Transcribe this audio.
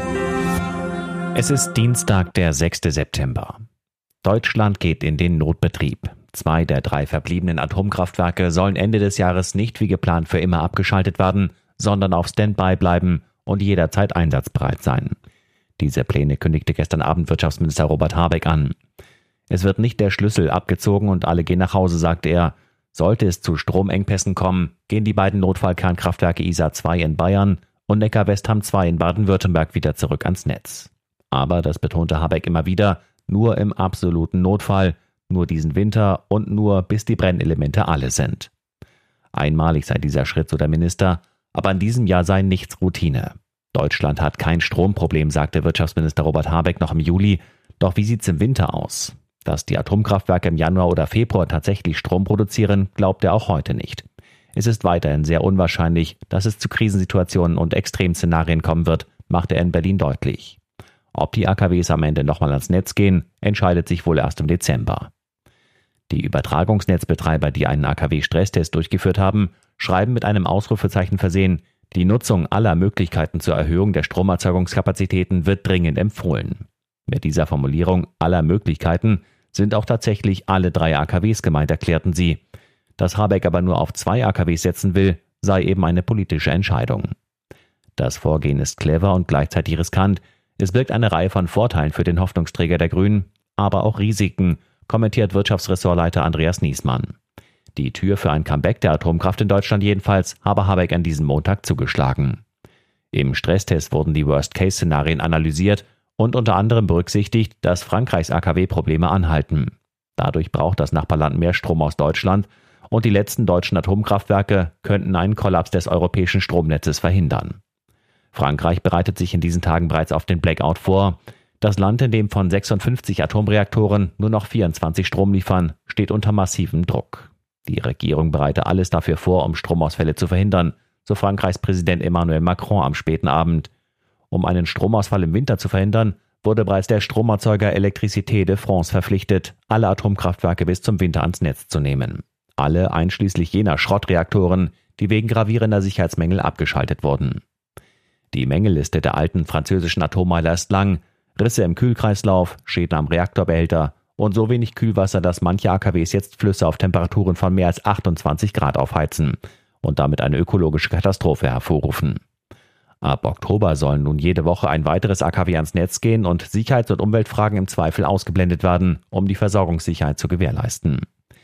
Es ist Dienstag, der 6. September. Deutschland geht in den Notbetrieb. Zwei der drei verbliebenen Atomkraftwerke sollen Ende des Jahres nicht wie geplant für immer abgeschaltet werden, sondern auf Standby bleiben und jederzeit einsatzbereit sein. Diese Pläne kündigte gestern Abend Wirtschaftsminister Robert Habeck an. Es wird nicht der Schlüssel abgezogen und alle gehen nach Hause, sagte er. Sollte es zu Stromengpässen kommen, gehen die beiden Notfallkernkraftwerke ISA 2 in Bayern und Neckar-Westham 2 in Baden-Württemberg wieder zurück ans Netz. Aber, das betonte Habeck immer wieder, nur im absoluten Notfall, nur diesen Winter und nur bis die Brennelemente alle sind. Einmalig sei dieser Schritt, so der Minister, aber in diesem Jahr sei nichts Routine. Deutschland hat kein Stromproblem, sagte Wirtschaftsminister Robert Habeck noch im Juli. Doch wie sieht's im Winter aus? Dass die Atomkraftwerke im Januar oder Februar tatsächlich Strom produzieren, glaubt er auch heute nicht. Es ist weiterhin sehr unwahrscheinlich, dass es zu Krisensituationen und Extremszenarien kommen wird, machte er in Berlin deutlich. Ob die AKWs am Ende nochmal ans Netz gehen, entscheidet sich wohl erst im Dezember. Die Übertragungsnetzbetreiber, die einen AKW-Stresstest durchgeführt haben, schreiben mit einem Ausrufezeichen versehen, die Nutzung aller Möglichkeiten zur Erhöhung der Stromerzeugungskapazitäten wird dringend empfohlen. Mit dieser Formulierung aller Möglichkeiten sind auch tatsächlich alle drei AKWs gemeint, erklärten sie. Dass Habeck aber nur auf zwei AKWs setzen will, sei eben eine politische Entscheidung. Das Vorgehen ist clever und gleichzeitig riskant. Es birgt eine Reihe von Vorteilen für den Hoffnungsträger der Grünen, aber auch Risiken, kommentiert Wirtschaftsressortleiter Andreas Niesmann. Die Tür für ein Comeback der Atomkraft in Deutschland jedenfalls habe Habeck an diesem Montag zugeschlagen. Im Stresstest wurden die Worst-Case-Szenarien analysiert und unter anderem berücksichtigt, dass Frankreichs AKW-Probleme anhalten. Dadurch braucht das Nachbarland mehr Strom aus Deutschland und die letzten deutschen Atomkraftwerke könnten einen Kollaps des europäischen Stromnetzes verhindern. Frankreich bereitet sich in diesen Tagen bereits auf den Blackout vor. Das Land, in dem von 56 Atomreaktoren nur noch 24 Strom liefern, steht unter massivem Druck. Die Regierung bereite alles dafür vor, um Stromausfälle zu verhindern, so Frankreichs Präsident Emmanuel Macron am späten Abend. Um einen Stromausfall im Winter zu verhindern, wurde bereits der Stromerzeuger Electricité de France verpflichtet, alle Atomkraftwerke bis zum Winter ans Netz zu nehmen. Alle einschließlich jener Schrottreaktoren, die wegen gravierender Sicherheitsmängel abgeschaltet wurden. Die Mängelliste der alten französischen Atommeiler ist lang, Risse im Kühlkreislauf, Schäden am Reaktorbehälter und so wenig Kühlwasser, dass manche AKWs jetzt Flüsse auf Temperaturen von mehr als 28 Grad aufheizen und damit eine ökologische Katastrophe hervorrufen. Ab Oktober sollen nun jede Woche ein weiteres AKW ans Netz gehen und Sicherheits- und Umweltfragen im Zweifel ausgeblendet werden, um die Versorgungssicherheit zu gewährleisten.